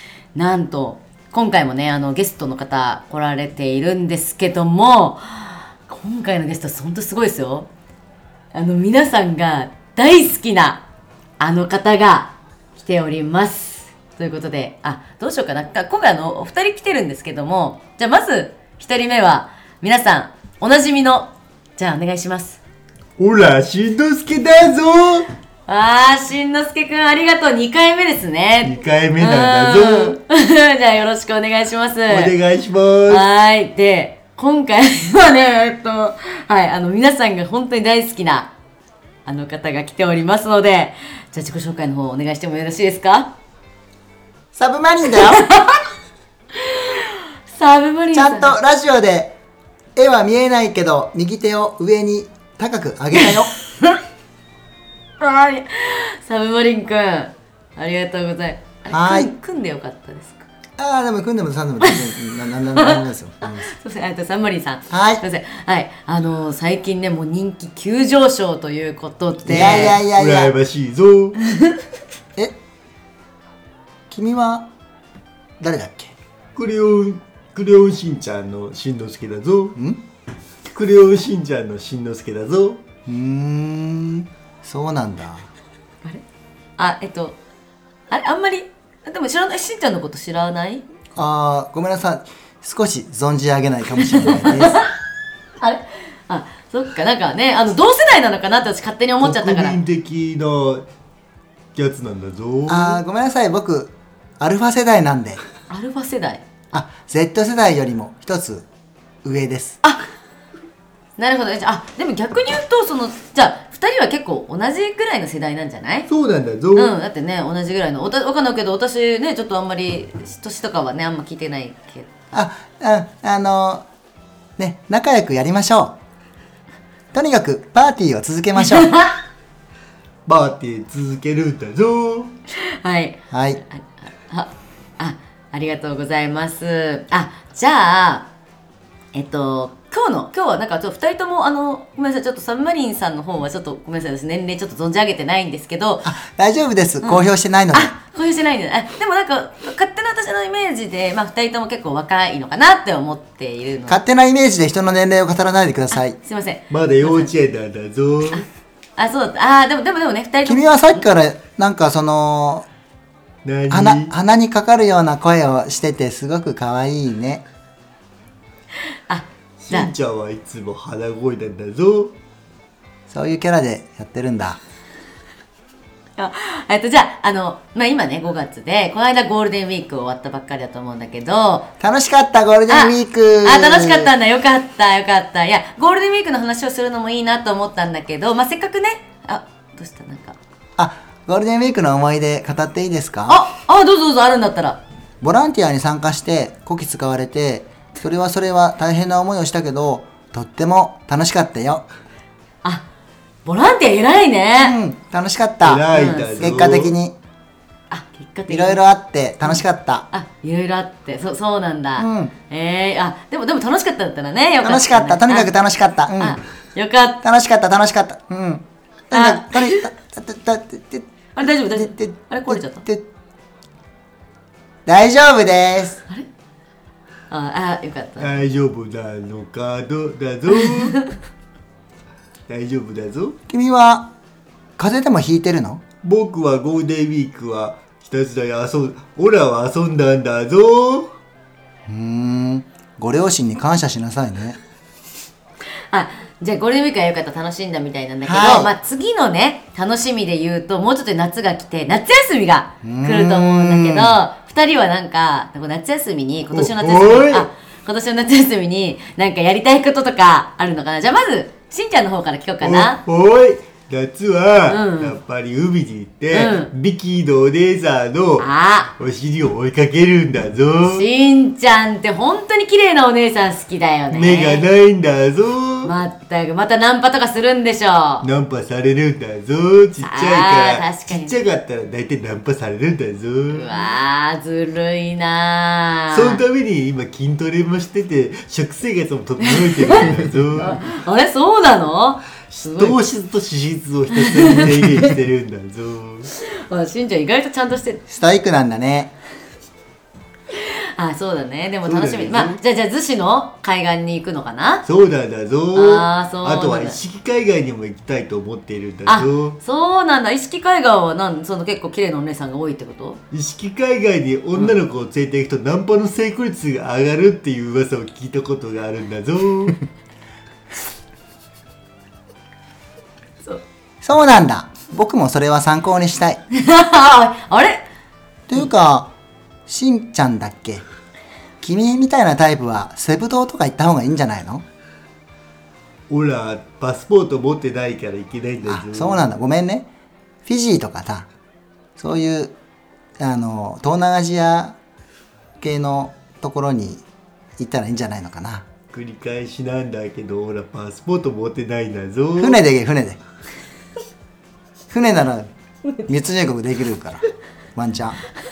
なんと、今回もね、あの、ゲストの方来られているんですけども、今回のゲスト、ほんとすごいですよ。あの、皆さんが大好きな、あの方が来ております。ということで、あ、どうしようかな。か今回あの、お二人来てるんですけども、じゃあまず、一人目は、皆さん、おなじみの、じゃあお願いします。ほら、しんのすけだぞあー、しんのすけくん、ありがとう。2回目ですね。 !2 回目なんだぞうん じゃあよろしくお願いします。お願いしまはーい。で、今回はね、えっと、はい、あの、皆さんが本当に大好きな、あの方が来ておりますので、じゃあ自己紹介の方お願いしてもよろしいですかす。サブマリンだ よ。サブマリンちさゃん。んとラジオで絵は見えないけど、右手を上に高く上げ たよ。はい。サブマリンくん、ありがとうございます。あれはい組ん組んでよかったですかああ、でも組んでも3でも全然、な、な、な、なんなんですよ。なんなんですよそうですね、えっとサンマリンさん。はいすいません。はい。あのー最近ね、もう人気急上昇ということいで。やいやいすやいや羨。ましいぞえ君は誰だっけクレヨン、クレヨンしんちゃんのしんのすけだぞんクレヨンしんちゃんのしんのすけだぞうーん、そうなんだ。あ、えっと、あれ、あんまり、でも知らない、しんちゃんのこと知らないああ、ごめんなさい。少し存じ上げないかもしれない です。あれあ、そっか、なんかね、あの、同世代なのかなって私勝手に思っちゃったから。国民的なやつなんだぞああ、ごめんなさい。僕、アルファ世代なんで。アルファ世代。あ、Z 世代よりも一つ上です。なるほど。じゃあ、あでも逆に言うと、その、じゃあ、二人は結構同じぐらいの世代なんじゃないそうなんだぞ、うん、だってね、同じぐらいの。おたわかんないけど、私ね、ちょっとあんまり、年とかはね、あんま聞いてないけど。あ、うん、あのね、仲良くやりましょう。とにかくパーティーを続けまし ょう。バーティー続けるんだぞ はい。はい。あ、あ、ありがとうございます。あ、じゃあ、えっと、今日の、今日はなんかちょっと2人とも、あの、ごめんなさい、ちょっとサブマリンさんの方はちょっと、ごめんなさい、私年齢ちょっと存じ上げてないんですけど、あ、大丈夫です。公表してないので。あ、こういうしてないんだね。あでもなんか、勝手な私のイメージで、まあ2人とも結構若いのかなって思っているので、勝手なイメージで人の年齢を語らないでください。すいません。まだ幼稚園なんだ ぞあ、そうだった。あー、でもでもでもね、2人とも。君はさっきからなんかその何鼻鼻にかかるような声をしててすごく可愛いね。あ、じしゃんちゃんはいつも鼻声なんだぞそういうキャラでやってるんだ。あえっと、じゃあ、あの、まあ、今ね、5月で、この間ゴールデンウィーク終わったばっかりだと思うんだけど、楽しかったゴールデンウィーク。ああ楽しかったんだよかったよかったいやゴールデンウィークの話をするのもいいなと思ったんだけど、まあ、せっかくねあどうしたなんかあ、ゴールデンウィークの思い出語っていいですか？ああどうぞどうぞあるんだったらボランティアに参加してこき使われてそれはそれは大変な思いをしたけどとっても楽しかったよあボランティア偉いね、うん楽しかった偉いんだぞ結果的にあ結果的にいろいろあって楽しかったあいろいろあってそそうなんだ、うんええあでもでも楽しかったんだったらねよかった、ね、楽しかったとにかく楽しかったうあんあよかった楽しかった楽しかったうんとにかくとにかくたたたたあれ大丈夫大丈たた夫あれ壊れちゃったた大丈夫ですああよかった大丈夫なのかど だぞ大丈夫だぞ君は風邪でもひいてるの僕はゴールデンウィークはひたすら遊んオラは遊んだんだぞうーんご両親に感謝しなさいねあじゃあゴールデンウィークはよかった楽しんだみたいなんだけど、はいまあ、次のね楽しみで言うともうちょっと夏が来て夏休みが来ると思うんだけど2人はなんかこう夏休みに今年の夏お休おみいあ今年の夏休みになんかやりたいこととかあるのかなじゃあまずしんちゃんの方から聞こうかなおおい夏は、うんやっぱり海に行って、うビキのお姉さんのあお尻を追いかけるんだぞしんちゃんって本当に綺麗なお姉さん好きだよね目がないんだぞ、まったくまたナンパとかするんでしょナンパされるんだぞちっちゃいかあらー確かにちっちゃかったら大体ナンパされるんだぞうわーずるいなそのために今筋トレもしてて食生活も整えてるんだぞ あれそうなのすごい糖質と脂質をひたすらに制限してるんだぞあしんちゃん意外とちゃんとしてるストイックなんだね。あそうだねでも楽しみ、そうだよねまあじゃあじゃあ逗子の海岸に行くのかなそうなんだぞあーそうなんだあとは意識海外にも行きたいと思っているんだあぞそうなんだ意識海岸はなんその結構綺麗なお姉さんが多いってこと 意識海外に女の子を連れて行くとナンパの成功率が上がるっていう噂を聞いたことがあるん だぞそうなんだ。僕もそれは参考にしたい。あれというか、しんちゃんだっけ君みたいなタイプはセブ島とか行った方がいいんじゃないのほらパスポート持ってないから行けないんだぞあ、そうなんだ。ごめんね。フィジーとかさ、そういう、あの、東南アジア系のところに行ったらいいんじゃないのかな。繰り返しなんだけどほらパスポート持ってないんだぞ船で行け、船で。船なら密入国できるから、ワンチャン。